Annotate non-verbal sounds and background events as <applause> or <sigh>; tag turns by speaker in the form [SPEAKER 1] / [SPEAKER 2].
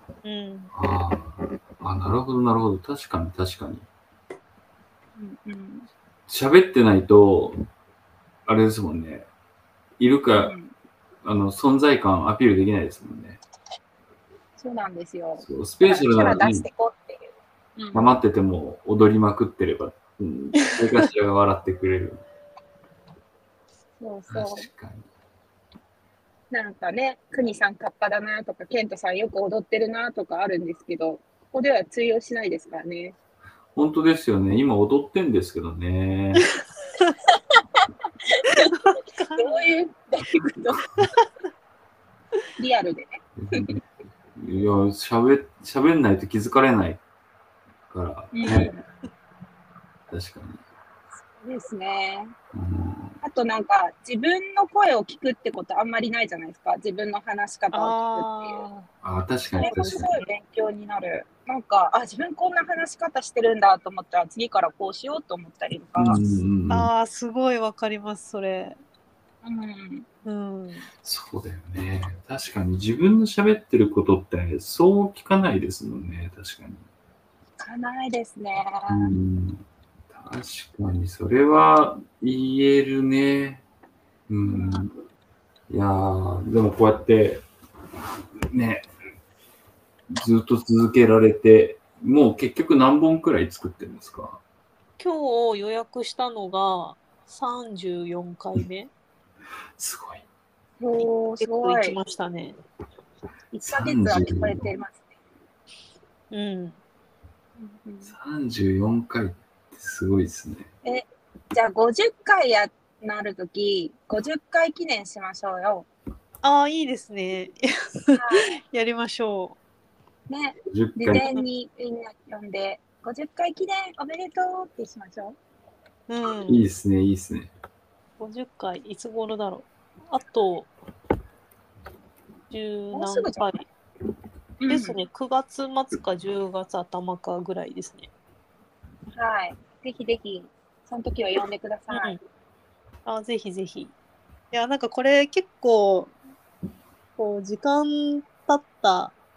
[SPEAKER 1] うん、
[SPEAKER 2] あーあ、なるほど、なるほど。確かに、確かに。
[SPEAKER 3] うんうん
[SPEAKER 2] 喋ってないと、あれですもんね。いる
[SPEAKER 3] う
[SPEAKER 2] か、
[SPEAKER 3] ん
[SPEAKER 2] あの、存在感アピールできないですもんね。
[SPEAKER 3] そうなんですよ。
[SPEAKER 2] そうスペシャルな
[SPEAKER 3] だか
[SPEAKER 2] の
[SPEAKER 3] らキャラ出
[SPEAKER 2] に
[SPEAKER 3] してこうっていう。
[SPEAKER 2] 黙ってても踊りまくってれば、うん、誰かしらが笑ってくれる。
[SPEAKER 3] <laughs> そう
[SPEAKER 2] 確
[SPEAKER 3] そ
[SPEAKER 2] かに。
[SPEAKER 3] う。なんかね、くにさんカッパだなとか、ケントさんよく踊ってるなとかあるんですけど、ここでは通用しないですからね。
[SPEAKER 2] 本当ですよね。今踊ってんですけどね。
[SPEAKER 3] どういう、どういうことリアルでね。
[SPEAKER 2] いや、喋、喋んないと気づかれないから、
[SPEAKER 3] うん
[SPEAKER 2] ね。確かに。
[SPEAKER 3] ですね。
[SPEAKER 2] うん
[SPEAKER 3] あとなんか、自分の声を聞くってことあんまりないじゃないですか。自分の話し方を聞くっていう。
[SPEAKER 1] あ
[SPEAKER 2] あ、確
[SPEAKER 3] そ
[SPEAKER 2] か
[SPEAKER 3] れ
[SPEAKER 2] に、
[SPEAKER 3] もす <laughs>
[SPEAKER 2] 確か
[SPEAKER 3] ごい勉強になる。なんか、あ、自分こんな話し方してるんだと思ったら、次からこうしようと思ったりとか。
[SPEAKER 2] に。うんうんうん
[SPEAKER 1] ーあーすごいわかりますそれ。
[SPEAKER 3] うん、
[SPEAKER 1] うん、
[SPEAKER 2] そうだよね。確かに自分の喋ってることってそう聞かないですもんね。確かに。
[SPEAKER 3] 聞かないですね。
[SPEAKER 2] うん。確かに、それは言えるね。うん。いやー、でもこうやって、ね、ずっと続けられて、もう結局何本くらい作ってるんですか
[SPEAKER 1] 今日予約したのが34回目。
[SPEAKER 2] すごい。
[SPEAKER 3] おお、す
[SPEAKER 1] 結
[SPEAKER 3] ご
[SPEAKER 1] 構行き
[SPEAKER 3] い。
[SPEAKER 1] ましたね。
[SPEAKER 3] 一ヶ月は聞こえてますね。
[SPEAKER 1] うん。
[SPEAKER 3] うんうん
[SPEAKER 2] 34回ってすごいですね。
[SPEAKER 3] じゃあ、50回やなるとき、50回記念しましょうよ。
[SPEAKER 1] ああいいですね。 <laughs>
[SPEAKER 3] はい
[SPEAKER 1] やりましょ
[SPEAKER 3] ね、
[SPEAKER 2] 10
[SPEAKER 3] 事
[SPEAKER 2] 回。
[SPEAKER 3] 前にみんな呼んで、50回記念おめでとうってしましょう。
[SPEAKER 1] う。うん。
[SPEAKER 2] いいですね、いいですね。
[SPEAKER 1] 50回いつ頃だろうあと十
[SPEAKER 3] もうす
[SPEAKER 1] 何
[SPEAKER 3] ぐじゃ
[SPEAKER 1] 回
[SPEAKER 3] ない
[SPEAKER 1] ですね、9月末か10月頭かぐらいですね。
[SPEAKER 3] うん。はい。ぜひぜひ、その時は呼んでくださ
[SPEAKER 1] う
[SPEAKER 3] い。
[SPEAKER 1] んあぜひぜひ。いや、なんかこれ結構、こう、時間経った